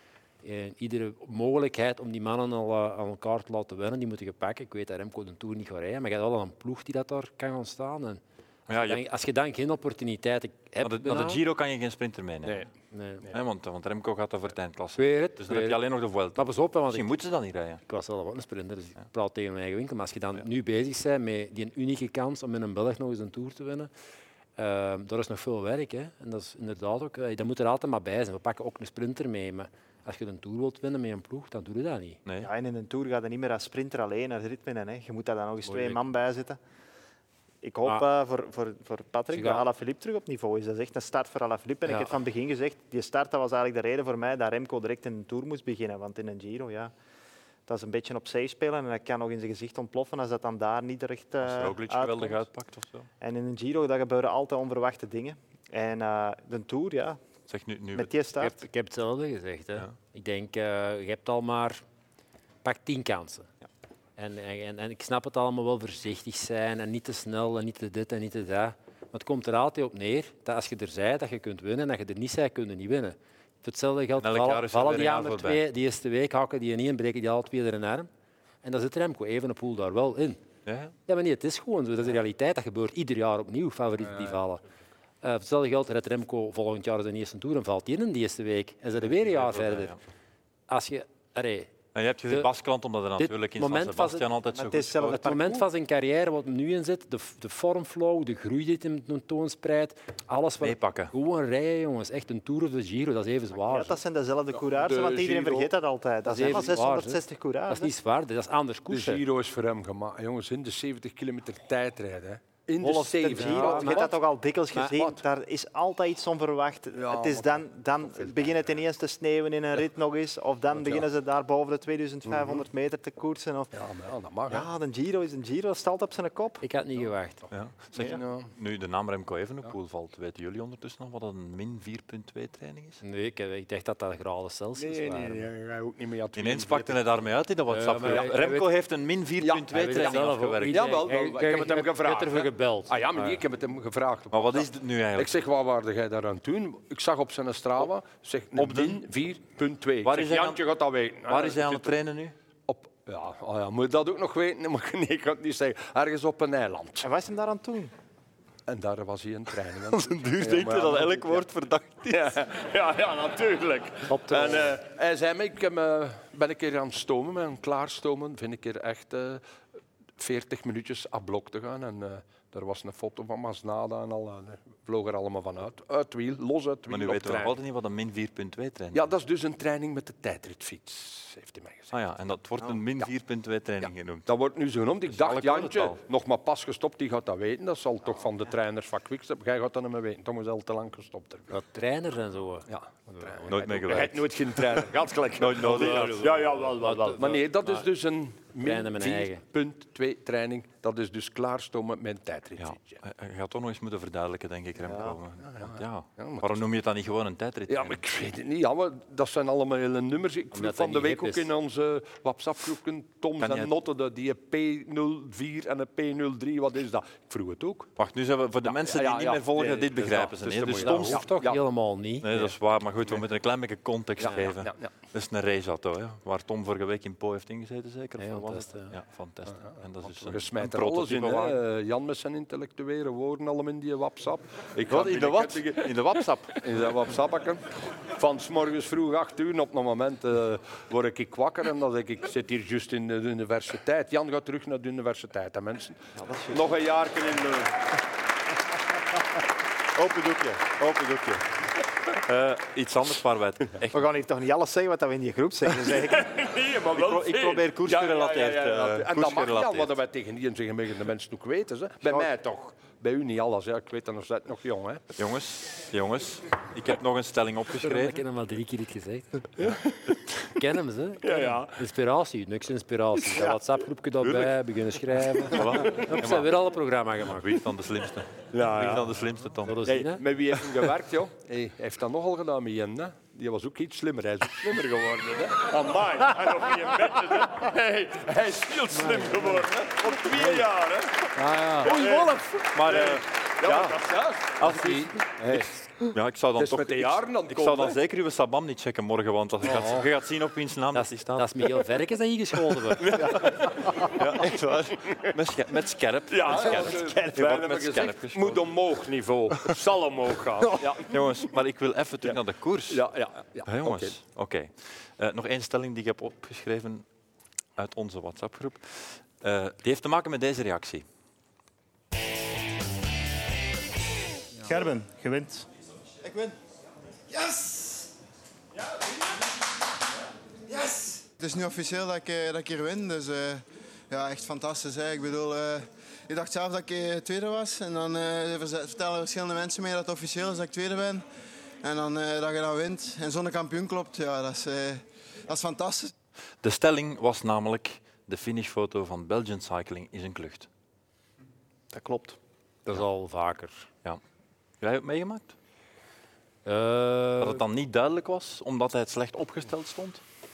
eh, iedere mogelijkheid om die mannen al, eh, aan elkaar te laten winnen, die moeten je pakken. Ik weet dat Remco de Tour niet gaat rijden, maar je hebt wel al een ploeg die dat daar kan gaan staan. En Maar ja, als, je je dan, als je dan geen opportuniteiten Naar hebt... de, naar de bijna- Giro kan je geen sprinter meenemen. Nee. nee. Hè, want, want Remco gaat over het Ik eindklasse. weet het, Dus ik dan weet heb het. je alleen nog de Vuelta. Maar pas op, hè, want ik, Misschien moeten ze dan niet rijden. ik was zelf ook een sprinter, dus ik praat tegen mijn eigen winkel. Maar als je dan nu bezig bent met die unieke kans om in een Belg nog eens een Tour te winnen, eh, daar is nog veel werk. Hè. En dat is inderdaad ook, eh, dat moet er altijd maar bij zijn. We pakken ook een sprinter mee, maar als je een Tour wilt winnen met een ploeg, dan doe je dat niet. Nee. Ja, en in een Tour gaat je niet meer als sprinter alleen naar de rit winnen. Hè. Je moet daar dan nog eens twee man bij zitten. Ik hoop Ah. eh, voor, voor, voor Patrick Ze dat gaan- Alaphilippe terug op niveau is. Dat is echt een start voor Alaphilippe. En Ja. ik heb van het begin gezegd, die start dat was eigenlijk de reden voor mij dat Remco direct in een Tour moest beginnen. Want in een Giro, ja, dat is een beetje op safe spelen. En dat kan nog in zijn gezicht ontploffen als dat dan daar niet recht eh Als Roglic uitkomt. geweldig uitpakt of zo. En in een Giro dat gebeuren altijd onverwachte dingen. En eh, de Tour, ja, Zeg nu, nu met die Ik start. heb, ik heb hetzelfde gezegd. Hè. Ja. Ik denk, eh, je hebt al maar pak tien kansen. En, en, en- en ik snap het allemaal wel voorzichtig zijn en niet te snel en niet te dit en niet te dat. Maar het komt er altijd op neer dat als je er zei dat je kunt winnen en dat je er niet zei, kun je niet winnen. Voor hetzelfde geldt En elk jaar vallen, is er vallen weer die een andere jaar voorbij. twee, die eerste week hakken die in en breken die alle twee er een arm. En dan zit Remco Evenepoel daar wel in. Ja, Ja, maar nee, het is gewoon zo. Dat is de realiteit. Dat gebeurt ieder jaar opnieuw, favorieten die vallen. Eh, voor hetzelfde geld redt Remco volgend jaar zijn eerste toer en valt die in in de eerste week. En ze er weer een jaar verder. ja. Als je... Allee, En je hebt gezien De- Baskeland, omdat er natuurlijk in San moment was het- Sebastian altijd Maar zo het goed is hetzelfde het moment van zijn carrière, wat hem nu in zit, de, de formflow, de groei die het hem tentoonspreidt, alles wat... meepakken. Gewoon rijden, jongens. Echt een Tour of de Giro, dat is even zwaar. Ja, dat zijn dezelfde coureurs, de want iedereen Giro- vergeet dat altijd. Dat Dat zijn is maar even waar, hè. 660 Dat coureurs. is niet zwaar, dat is anders De koersen. Giro is voor hem gemaakt. Jongens, in de 70 kilometer tijdrijden. hè. In de Holland de 70. Giro, je hebt dat toch al dikwijls maar gezien. wat? Daar is altijd iets onverwacht. Ja, het is wat- dan, dan begint het ineens te sneeuwen in een rit nog eens. Of dan beginnen ze daar boven de Mhm. 2500 meter te koersen. Of... Ja, maar ja, dat mag. hè. Ja, de Giro is een Giro, staat op zijn kop. Ik had niet gewacht. Ja. Zeg, Ja. Nu de naam Remco Evenepoel valt, weten jullie ondertussen nog wat een min 4.2 training is? Nee, ik, ik dacht dat dat graden Celsius Nee, waren. nee, nee, hij ook niet meer. Ja, Ineens pakte hij daarmee uit in dat WhatsApp. maar hij- hij Remco weet- heeft een min 4.2 Hij Hij weet het training zelf ook afgewerkt. niet. Jawel, wel, Hij- ik heb het hem hij- hij gevraagd, werd ervoor hè. gebeld. Ah ja, maar nee, ik heb het hem gevraagd. Maar wat is dit nu Ik eigenlijk? zeg, wat waarde jij daar aan het doen? Ik zag op zijn Strava, zeg, op de- min 4.2. Ik Waar zeg, is hij aan- Jantje gaat dat weten. Eh, Waar is hij aan Zit het trainen nu? Op, ja, oh ja, moet je dat ook nog weten? Maar nee, ik kan het niet zeggen. Ergens op een eiland. En wat is hem daar aan toe? En daar was hij in training. aan Als een duur denkt maar ja, dat dat elk woord verdacht is. Ja, ja, natuurlijk. Op de- En eh, hij zei me, ik heb, eh, ben een keer aan het stomen, maar aan het klaarstomen vind ik er echt eh 40 minuutjes à blok te gaan. En eh, er was een foto van Masnada en al, eh, vloog er allemaal van uit. Uit het wiel, los uit het wiel. Maar nu op weten we nog trein. altijd niet wat een min 4.2 training Ja, dat is dus een training met de tijdritfiets, heeft hij mij gezegd. is. Ah ja, en dat wordt een min 4.2 training genoemd. Dat wordt nu zo genoemd. Ik dacht, Alec hoort het Jantje, al. nog maar pas gestopt, die gaat dat weten. Dat zal toch van de trainers van Quickstep. Jij gaat dat niet meer weten. Tom is al te lang gestopt. hebben. Ja, trainers en zo. Ja, een trainer. Nooit meer Hij gewerkt. heeft nooit geen trainer. Gaat gelijk. Nooit nodig. Ja, ja, wel, wel, wel. Maar nee, dat is dus een Trainen met mijn min eigen. 4.2 training. Dat is dus klaarstomen met een Ja, tijdritfietsje. hij- hij gaat toch nog eens moeten verduidelijken, denk ik, Remco. Want Ja, Ja, maar Waarom noem je het dan niet gewoon een tijdrit? Ja, maar ik weet het niet. Ja, maar dat zijn allemaal hele nummers. Ik vroeg dat van niet de week hip ook is. in onze WhatsApp-groepen Tom Kan jij- en Notte, de- die P04 en de P03. Wat is dat? Ik vroeg het ook. Wacht, nu zijn we voor de mensen die ja, niet ja. meer volgen, Nee, dit dus begrijpen dat- ze dus niet. dat Dus moet je soms... Ja, Of toch ja. helemaal niet. Nee, dat is waar, maar goed, we moeten een klein beetje context geven. ja, ja. Dat is een raceauto, hè, waar Tom vorige week in Po heeft ingezeten, zeker? Of Ja, wat van was het? Testen, ja. Ja, van testen. En dat is dus Een een, gesmijter alles in. prototype hè. wagen. Eh, Jan met zijn intellectuele woorden allemaal in die WhatsApp. Ik Wat, ga in de wat? binnenkort- In de WhatsApp. In zijn wapsappakken. Van s morgens vroeg 8 uur op een moment eh, word ik wakker en dan denk ik, ik zit hier juist in de universiteit. Jan gaat terug naar de universiteit, hè, mensen. Nog een jaartje in eh, de... Open doekje, open doekje. Eh, iets anders, Parwet. Echt. We gaan hier toch niet alles zeggen wat we in die groep zeggen. Dus eigenlijk- Ik, pro- ik probeer koersgerelateerd. Ja, ja, ja, ja. eh, En dat mag dan, koersgerelateerd. wat wij tegen die gemiddelde mensen ook weten. Hè. Bij mij toch. Bij u niet alles. Hè. Ik weet dat nog steeds nog jong. Hè. Jongens, jongens, ik heb nog een stelling Ik opgeschreven. heb hem al drie keer dit gezegd. Ken hem ze? Ja, ja. Inspiratie, niks inspiratie. Dat WhatsApp-groepje daarbij, beginnen schrijven. Voilà. Hop, ze hebben weer al een programma gemaakt. Wie is dan de slimste? Ja, Wie Ah, is dan de slimste, Tom? Dat is Hey, zien, hè? met wie heeft hij gewerkt, joh? Hey, hij heeft dat nogal gedaan met Jen, hè? Die was ook iets slimmer. Hij is ook slimmer geworden, hè? Amai, hij nog niet in bed, hè? Hey, hij is heel slim geworden, hè? Op twee jaar, hè? Oei, Wolf! Maar eh, Ja, Ja. maar dat is juist. als die... Ja, ik zou dan Dus toch... met de ik- jaren dan Ik komen, zou dan hè? zeker uw sabam niet checken morgen, want als je, gaat, je gaat zien op wiens naam dat die staat. Dat is Michiel Verkes dat hier gescholden wordt. Ja, echt waar. Met, sche- met scherp. Ah, met scherp. Je wordt met scherp gezegd, moet omhoog niveau. Het zal omhoog gaan. Ja, Jongens, maar ik wil even terug naar de koers. ja, ja. ja. Hè, jongens, oké. Eh, nog één stelling die ik heb opgeschreven uit onze WhatsApp-groep. Eh, die heeft te maken met deze reactie. Gerben, gewint. Het is nu officieel dat ik, eh, dat ik hier win, dus eh, ja, echt fantastisch. Hè? Ik bedoel, eh, ik dacht zelf dat ik eh, tweede was. En dan eh, verze- vertellen verschillende mensen mij dat het officieel is dat ik tweede ben. En dan eh, dat je dan wint en zonder kampioen klopt, ja, dat is, eh, dat is fantastisch. De stelling was namelijk... De finishfoto van Belgian Cycling is een klucht. Dat klopt. Dat is al vaker. Jij hebt meegemaakt? Eh, Dat het dan niet duidelijk was, omdat hij het slecht opgesteld stond?